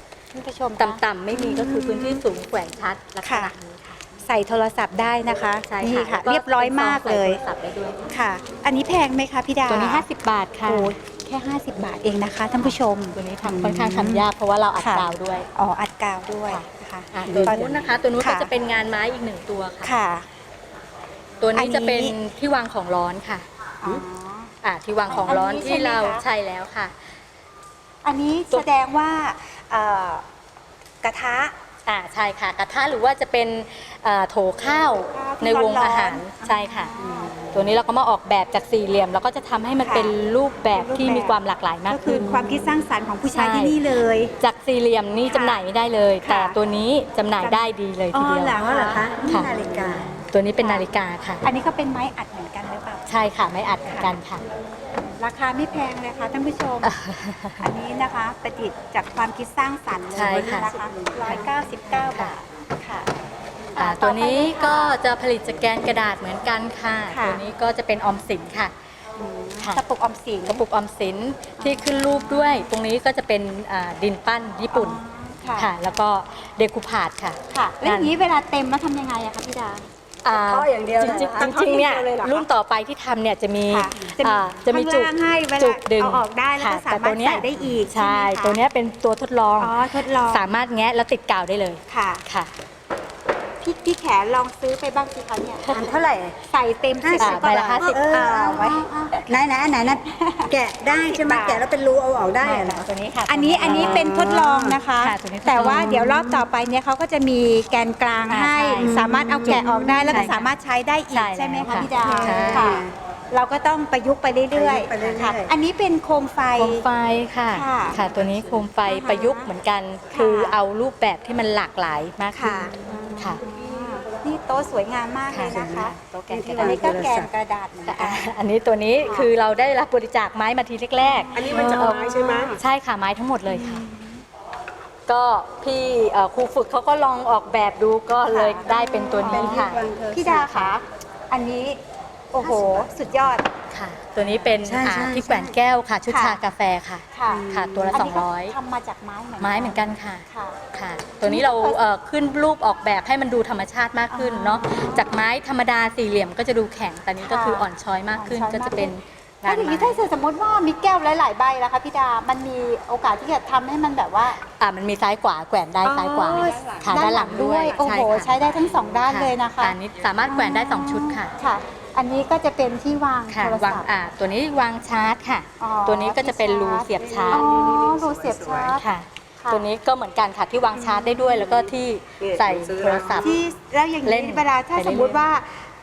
ท่านผู้ชมคะต่ำๆไม่มีก็คือพื้นที่สูงแกวนชาร์จลักษณะนี้ค่ะใส่โทรศัพท์ได้นะคะใช่นี่ค่ะ ค่ะ เรียบร้อยมากเลยใส่โทรศัพท์ได้ด้วยค่ะ ค่ะ อันนี้แพงไหมคะพี่ดาตัวนี้ 50 บาทค่ะ โอ้แค่ 50 บาทเองนะคะท่านผู้ชม ตัวนี้ทำค่อนข้างทำยากเพราะว่าเราอัดค่ะ กาวด้วยอ๋ออัดกาวด้วยค่ะนะคะอะตัวนู้นนะคะ ตัวนู้นก็ค่ะจะเป็นงานไม้อีกหนึ่งตัวค่ะ ค่ะ ตัวอันนี้นี้ จะเป็นที่วางของร้อนค่ะอ๋อ อะที่วางของร้อนอันนี้ที่เราใช่ไหมคะ ใช่แล้วค่ะ อันนี้ตัวแสดงว่าเอ่อกระทะ อ่าใช่ค่ะ กระทะหรือว่าจะเป็นเอ่อโถข้าวข้าวที่ในวงร้อนๆอาหารอ่าใช่ค่ะ ตัวนี้เราก็มาออกแบบจากสี่เหลี่ยม แล้วก็จะทำให้มันค่ะ เป็นรูปแบบที่รูปแบบมีความหลากหลายมากก็คือขึ้นความคิดสร้างสรรค์ของผู้ชายใช่ ที่นี่เลย จากสี่เหลี่ยมนี่ค่ะจำหน่ายไม่ได้เลย ค่ะ แต่ตัวนี้จำหน่ายได้ดีเลยทีเดียวอ๋อเหรออ๋อเหรอคะนี่ค่ะ นาฬิกา ตัวนี้เป็นนาฬิกาค่ะ อันนี้ก็เป็นไม้อัดเหมือนกันหรือเปล่า ใช่ค่ะไม่อัดเหมือนกันค่ะ ราคาไม่แพงเลยค่ะท่านผู้ชม อันนี้นะคะประดิษฐ์จากความคิดสร้างสรรค์เลใช่ยค่ะ นะคะ199บาทค่ะ อ่าอ่าตัวนี้ต่อไปเลยค่ะก็จะผลิตจากแกนกระดาษเหมือนกันค่ะ ค่ะ ตัวนี้ก็จะเป็นออมสินค่ะ ค่ะ กระปุกออมสินกระปุกออมสินที่ขึ้นรูปด้วย ตรงนี้ก็จะเป็นอ่าดินปั้นญี่ปุ่นอ๋อค่ะ ค่ะ แล้วก็เดคูพาดค่ะ ค่ะ แล้วอย่างนี้เวลาเต็มแล้วทำยังไงอะคะพี่ดา อ่าเทาะอย่างเดียวจเหรอริงคะๆจริงๆเนี่ยเทาะอย่างเดียวเลยเหรอคะรุ่นต่อไปที่ทำเนี่ยจะมีค่ะจะมีอ่าจะมีจุกข้างล่างให้เวลาจุกดึงเอาออกได้แล้วก็ค่ะสามารถแต่ตัวเนี้ยใส่ได้อีกใช่ใช่ไหมคะ ตัวเนี้ยเป็นตัวทดลอง อ๋อทดลองสามารถแงะแล้วติดกาวได้เลยค่ะ ค่ะ พี่พี่แขลองซื้อไปบ้างสิคะเนี่ยอันเท่าไหร่ใส่เต็มห้าสิสิบบใบละห้าสิบเออเอาเอาไว้ ไหนไหนอันไหนนะแกะได้ใช่ไหมสิบบาทแกะแล้วเป็นรูเอาออกได้เหรอ ตัวนี้ค่ะอันนี้อันนี้เป็นทดลองนะคะ ค่ะตัวนี้ทดลอง แต่ว่าเดี๋ยวรอบต่อไปเนี่ยเขาก็จะมีแกนกลางอ่าให้ ใช่สามารถเอาแกะออกได้แล้วก็ใช่ค่ะสามารถใช้ได้อีใช่กใช่ไหมแล้วคะค่ะพี่ดาใช่ ค่ะ เราก็ต้องประยุกต์ไปเรื่อยประยุกต์ไปเรื่อยๆค่ะอันนี้เป็นโคมไฟ โคมไฟค่ะ ค่ะค่ะ ตัวนี้โคมไฟอ่าฮะประยุกต์เหมือนกัน ค่ะ คือเอารูปแบบที่มันหลากหลายมากขึ้นค่ะ ค่ะ นี่โต๊ะสวยงามมากเลยนะคะโต๊ะแกนกอัระนดาษนี้ก็แกนกระดาษเหมือนแต่กัน อันนี้ตัวนี้คือเราได้รับบริจาคไม้มาทีแรกๆอันนี้มันจากไม้ใช่ไหมใช่ค่ะไม้ทั้งหมดเลยค่ะ ก็พี่เอ่อครูฝึกเขาก็ลองออกแบบดูก็เลยได้เป็นตัวนี้ค่ะ พี่ดาคะอันนี้ โอ้โห สุดยอด ค่ะ ตัวนี้เป็นใช่อ่าใช่ที่แกวนแก้วค่ะ ชุดค่ะ ชากาแฟค่ะ ค่ะค่ะ ตัวละ นนี้ก็200ทำมาจากไม้เหมือนกันไม้เหมือนกันค่ะ ค่ะ ค่ะ ตัวนี้เราเอ่อขึ้นรูปออกแบบให้มันดูธรรมชาติมากขึ้นเนาะ จากไม้ธรรมดาสี่เหลี่ยมก็จะดูแข็ง แต่นี้ก็คืออ่อนช้อยมากขึ้น อ่อนช้ก็อยมากจะเป็นถ้างานอย่างไม้นี้ถ้าสมมติว่ามีแก้วหลาย ๆ ใบแล้วคะพี่ดา มันมีโอกาสที่จะทำให้มันแบบว่า อ่ามันมีซ้ายขวาแกว่งได้ซ้ายขวาอ๋อ ค่ะด้านหลังด้วย โอ้โหค่ะใช้ได้ทั้งสองด้านเลยนะคะ อันนี้สามารถแกว่งได้สองชุดค่ะ ค่ะ อันนี้ก็จะเป็นที่วางค่ะโทรวาศังพท์ อ่าตัวนี้วางชาร์จค่ะ อ๋อตัวนี้ก็จะเป็นรูเสียบชาร์อ๋จอรูเสียบชาร์จ ค่ะ ค่ะ ตัวนี้ก็เหมือนกันค่ะที่วางชาร์จได้ด้วย แล้วก็ที่ใส่โทรศัพท์ ที่แล้วอย่างเล่นี้นเวลาถ้าไปเรื่สอยๆมมุติว่า